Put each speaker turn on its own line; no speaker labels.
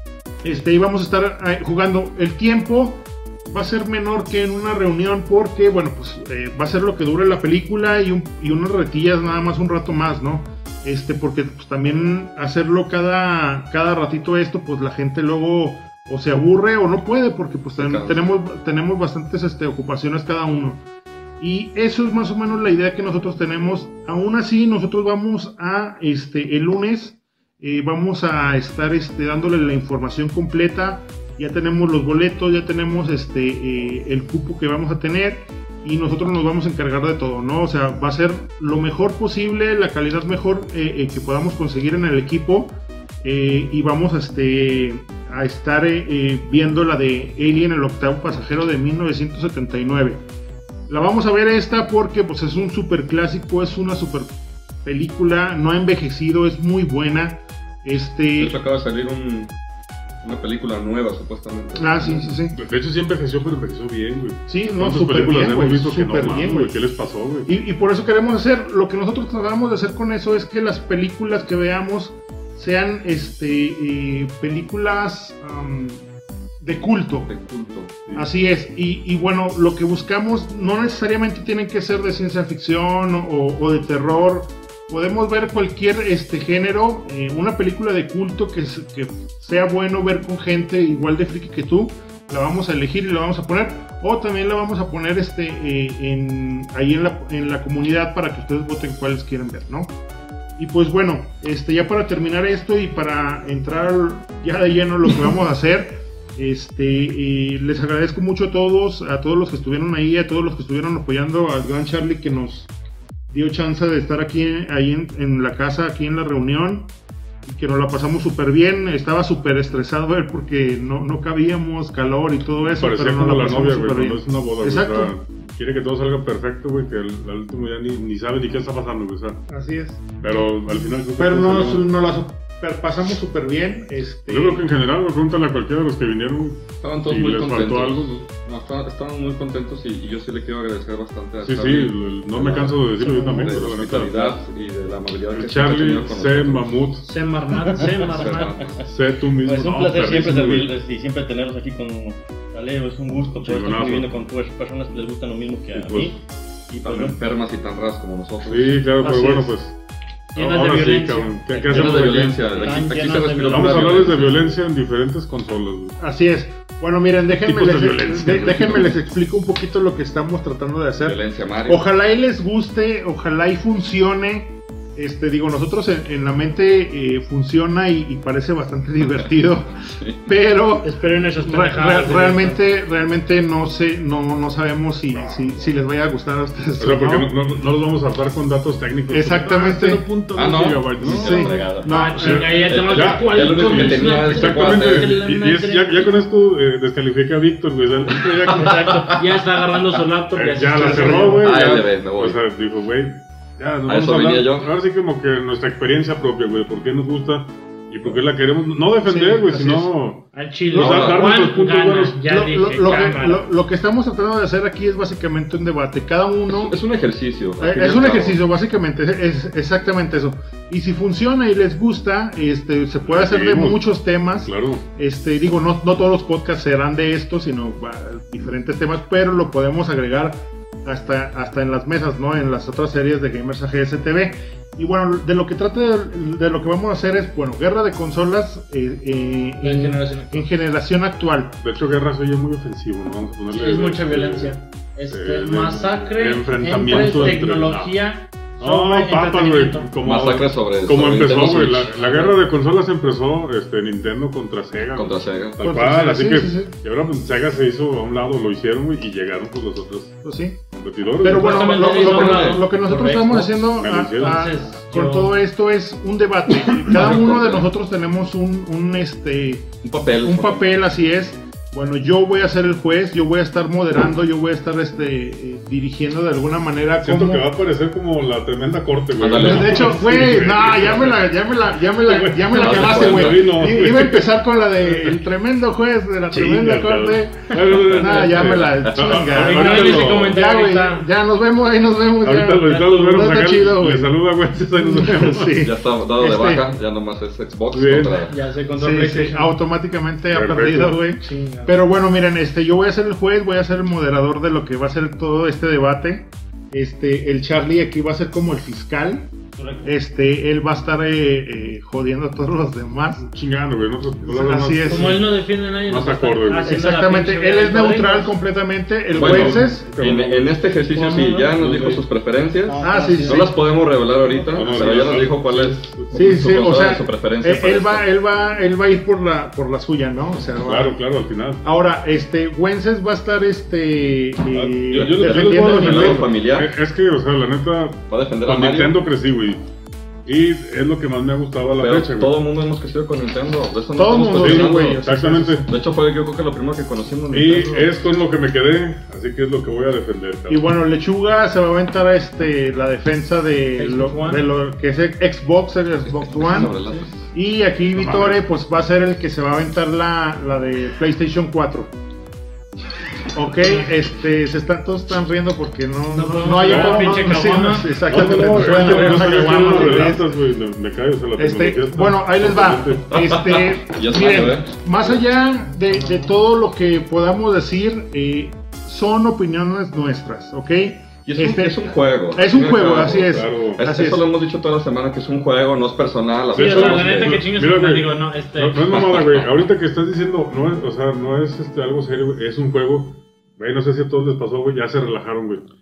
Este, y vamos a estar eh, jugando. El tiempo va a ser menor que en una reunión porque, bueno, pues eh, va a ser lo que dure la película y, un- y unas retillas nada más un rato más, ¿no? Este, porque pues también hacerlo cada, cada ratito esto, pues la gente luego o se aburre o no puede porque pues ten-
Claro.
tenemos, tenemos bastantes este, ocupaciones cada uno. Y eso es más o menos la idea que nosotros tenemos. Aún así, nosotros vamos a, este, el lunes, eh, vamos a estar este, dándole la información completa. Ya tenemos los boletos, ya tenemos este, eh, el cupo que vamos a tener y nosotros nos vamos a encargar de todo, ¿no? O sea, va a ser lo mejor posible, la calidad mejor eh, eh, que podamos conseguir en el equipo eh, y vamos este, a estar eh, eh, viendo la de Alien, el octavo pasajero de 1979. La vamos a ver esta porque pues, es un super clásico, es una super película, no ha envejecido, es muy buena.
De
Este,
hecho, acaba de salir un- una película nueva, supuestamente.
ah, sí, sí, sí.
De hecho, sí envejeció, pero envejeció bien, güey.
Sí, no,
¿Cuántas
súper
películas
bien,
hemos
güey,
visto que no
súper
mames,
bien,
güey?
güey.
¿Qué les pasó, güey?
Y, y por eso queremos hacer, lo que nosotros tratamos de hacer con eso es que las películas que veamos sean este, eh, películas am, de culto.
De culto.
Así es, y, y bueno, lo que buscamos no necesariamente tienen que ser de ciencia ficción o, o de terror. Podemos ver cualquier este género, eh, una película de culto que, se- que sea bueno ver con gente igual de friki que tú, la vamos a elegir y la vamos a poner, o también la vamos a poner este eh, en, ahí en la, en la comunidad para que ustedes voten cuáles quieren ver, ¿no? Y pues bueno, este, ya para terminar esto y para entrar ya de lleno lo que vamos a hacer, este, eh, les agradezco mucho a todos, a todos los que estuvieron ahí, a todos los que estuvieron apoyando al gran Charlie que nos dio chance de estar aquí, ahí en, en la casa, aquí en la reunión, y que nos la pasamos súper bien. Estaba súper estresado él porque no, no cabíamos, calor y todo eso.
Parecía
nos
como la novia, güey,
súper bien.
cuando es una boda, güey.
Exacto.
o sea, quiere que todo salga perfecto, güey, que al, al último ya ni, ni sabe ni qué está pasando, güey. O sea,
Así es.
pero al final...
Pero nos,
Yo
nos la super- pasamos súper bien. Este,
creo que en general, güey, pregúntale a cualquiera de los que vinieron, güey.
Estaban todos
Y
muy
les faltó
contentos.
algo, ¿no?
No, estaban, estaban muy contentos y, y yo sí le quiero agradecer bastante a
Sí, sí,
Charlie
el- el- no me canso de decirlo yo también,
de
pero
la
la neta.
hospitalidad y de la amabilidad
El
que
Charlie C. Mamut,
Se marmat, se marmat.
sé tú mismo.
Pues es un
No,
placer siempre
perrísimo, güey.
servirles y siempre tenerlos aquí con Taleo. Es un gusto poder estar
Chingonazo.
conviviendo con pues, personas que les gustan lo mismo que a
Y pues,
mí. Y pues,
Tan
bueno,
enfermas y tan raras como nosotros.
Sí, claro,
Así
pero bueno,
es.
pues.
Llenas de
Ahora sí,
violencia.
cabrón. ¿Qué, qué
Llenas
hacemos
de
aquí?
violencia. Aquí,
Están
aquí
llenas
se
de
respiró
Vamos a
pura
hablarles de violencia en diferentes consolas, güey.
Así es. Bueno, miren, déjenme,
Tipos de
les,
violencia.
de- déjenme les explico un poquito lo que estamos tratando de hacer.
Violencia, Mario.
Ojalá y les guste, ojalá y funcione. Este, digo, nosotros en, en la mente eh, funciona y, y parece bastante divertido, pero
Eh, Esperen esas
re-
pendejadas.
re- realmente, realmente no sé, no, no sabemos si, si, si les vaya a gustar a ustedes.
O sea,
o
porque
no.
no, no- no los vamos a hartar con datos técnicos.
Exactamente.
Ah, 0.2
Ah, no.
gigabytes, ¿no?
Sí.
Sí.
fregada.
No, eh,
Ah, chinga, ya tengo
Ya,
que cuál
ya lo único que
es la-
tenía es-
Exactamente.
Cuate.
Y, y es- ya, ya con esto eh, descalifica a Víctor, güey. O sea, él ya, con-
Exacto, ya está agarrando su laptop.
eh,
se
ya la
está
cerró, güey.
Ah,
ya.
ya le ves, me voy.
O sea, dijo, güey, ya nos
A
vamos
eso
a hablar.
venía yo.
Ahora sí como que nuestra experiencia propia, güey. ¿Por qué nos gusta? ¿Y por qué la queremos? No defender,
Sí,
güey,
así
sino...
Al chile.
O sea, darnos
Juan
los puntos
gana,
buenos.
Ya
lo,
dije,
lo- lo que,
cámara.
lo- lo que estamos tratando de hacer aquí es básicamente un debate. Cada uno
Es un ejercicio.
Eh, Es un ejercicio, básicamente, es es exactamente eso. Y si funciona y les gusta, este, se puede hacer de
Seguimos.
muchos temas.
Claro.
Este, digo, no, no todos los podcasts serán de esto, sino va, diferentes temas, pero lo podemos agregar hasta, hasta en las mesas, ¿no? En las otras series de Gamers AGS TV. Y bueno, de lo que trata de, de lo que vamos a hacer es, bueno, guerra de consolas eh, eh,
La
en-
generación actual.
en generación actual.
De hecho, guerra soy yo muy ofensivo, ¿no? Vamos a
Sí,
ponerle...
es mucha
este,
violencia. Este,
eh,
masacre
enfrentamiento
entre
entre-
tecnología
No,
sobre
papas, güey.
entretenimiento.
Como,
Masacre sobre-
Como
sobre
empezó,
Nintendo
güey. La,
Switch.
la guerra de consolas empezó este, Nintendo contra Sega. güey.
Contra Sega.
Tal
Contra
cual,
Sega,
así
Pues, sí,
que.
sí, sí.
Y ahora pues, Sega se hizo a un lado, lo hicieron, güey, y llegaron pues, los otros
Pues sí.
competidores.
Pero
güey.
bueno, lo,
Justamente
lo-
eso,
lo- lo que nosotros
correcto.
estamos haciendo
Me
a-
refiero.
a-
Entonces,
con
yo-
todo esto es un debate. Cada
Correcto.
uno de nosotros tenemos un, un, este
Un papel.
un papel, así es. bueno, yo voy a ser el juez, yo voy a estar moderando, yo voy a estar este, eh, dirigiendo de alguna manera.
Siento
cómo-
que va a parecer como la tremenda corte, güey.
Ándale.
Pues, de hecho, güey, no, ya me la, ya me la, ya me la, ya me la
No, pues,
acabaste,
no,
güey.
no,
I-
güey.
Iba a empezar con la de el tremendo juez de la tremenda
Chinga,
corte.
cabrón.
Pues, este, No, ya me la
Ah,
chinga.
ahorita
Ignoren ese
lo-
comentario,
ahí
güey,
está.
Ya nos vemos, ahí nos vemos.
Ahorita
ya.
lo ahorita los
No
vemos
está
acá.
chido,
Le
güey.
saluda, güey. ahí nos vemos.
Sí.
Ya está dado de
Este.
baja, ya nomás es Xbox
Bien.
contra-
Ya se
Sí,
contó
sí,
PlayStation.
automáticamente ha
Perfecto.
perdido, güey.
Chinga.
Pero bueno, miren, este, yo voy a ser el juez, voy a ser el moderador de lo que va a ser todo este debate. Este, el Charlie aquí va a ser como el fiscal. Este, él va a estar eh, eh, jodiendo a todos los demás.
Chingando, güey. No, no, no,
Así
no.
es.
Como él no defiende a nadie,
Más
nos está
acorde, güey.
haciendo la
Exactamente,
pinche
él es
vida.
neutral completamente, el
Bueno,
juez es...
en, en este ejercicio sí, ya nos dijo sus preferencias.
Ah, sí, sí.
No las podemos revelar ahorita,
No, no,
pero
no,
ya
no.
nos dijo cuál es
Sí,
su
sí, o
consola
sea, eh,
de su preferencia.
él,
para
él
esto.
va, él, va, él va a ir por la, por la suya, ¿no? O sea, va-
Claro, claro, al final.
Ahora, este, Wences va a estar, este, eh,
Ah, yo- yo le- yo le
defendiendo los
voy a defender. Eh,
Senador
intereses.
familiar,
Es- Es que, o sea, la neta,
va a defender a
con
Mario.
Nintendo crecí, güey. Y es lo que más me ha gustado a la
Pero
fecha, güey.
todo el mundo hemos crecido con Nintendo. De eso no
Todo
estamos
mundo,
Sí,
platicando.
güey.
Exactamente.
De hecho, fue yo creo que lo primero que conocimos.
Y
Nintendo.
esto es lo que me quedé, así que es lo que voy a defender. cabrón.
Y bueno, Lechuga se va a aventar este, la defensa de
Xbox
lo,
One.
de lo que es Xbox, el Xbox
Sobre
One.
las-
Y aquí Vitore pues va a ser el que se va a aventar la, la de PlayStation 4. Ok, este, se están, todos están riendo porque no,
No
no,
podemos
no hay
hablar
no,
de pinche
no, sí,
caguama.
no,
No, no,
exactamente,
no,
no
es que
pueden abrir
no
una
sabía que
caguama,
los
güey.
relatos, güey, me, me cae, o sea, la
Pues
Este,
tecnología está-
bueno, ahí les va.
Totalmente.
Este,
Ya se
miren,
va a ver.
más allá de, de todo lo que podamos decir, eh, son opiniones nuestras, ¿ok?
Y es, un-
Este,
es un, juego.
es un
Sí,
juego,
claro.
así es.
claro.
Es-
así
eso
es.
lo hemos dicho toda la semana, que es un juego, no es personal.
Sí,
Sí,
o sea,
hablamos
la
de-
neta que chingas
Mira,
su madre,
güey.
digo, no, este.
No, no es mamada, güey. Ahorita que estás diciendo, no es, o sea, no es este, algo serio, güey, es un juego. Güey, no sé si a todos les pasó, güey, ya se relajaron, güey.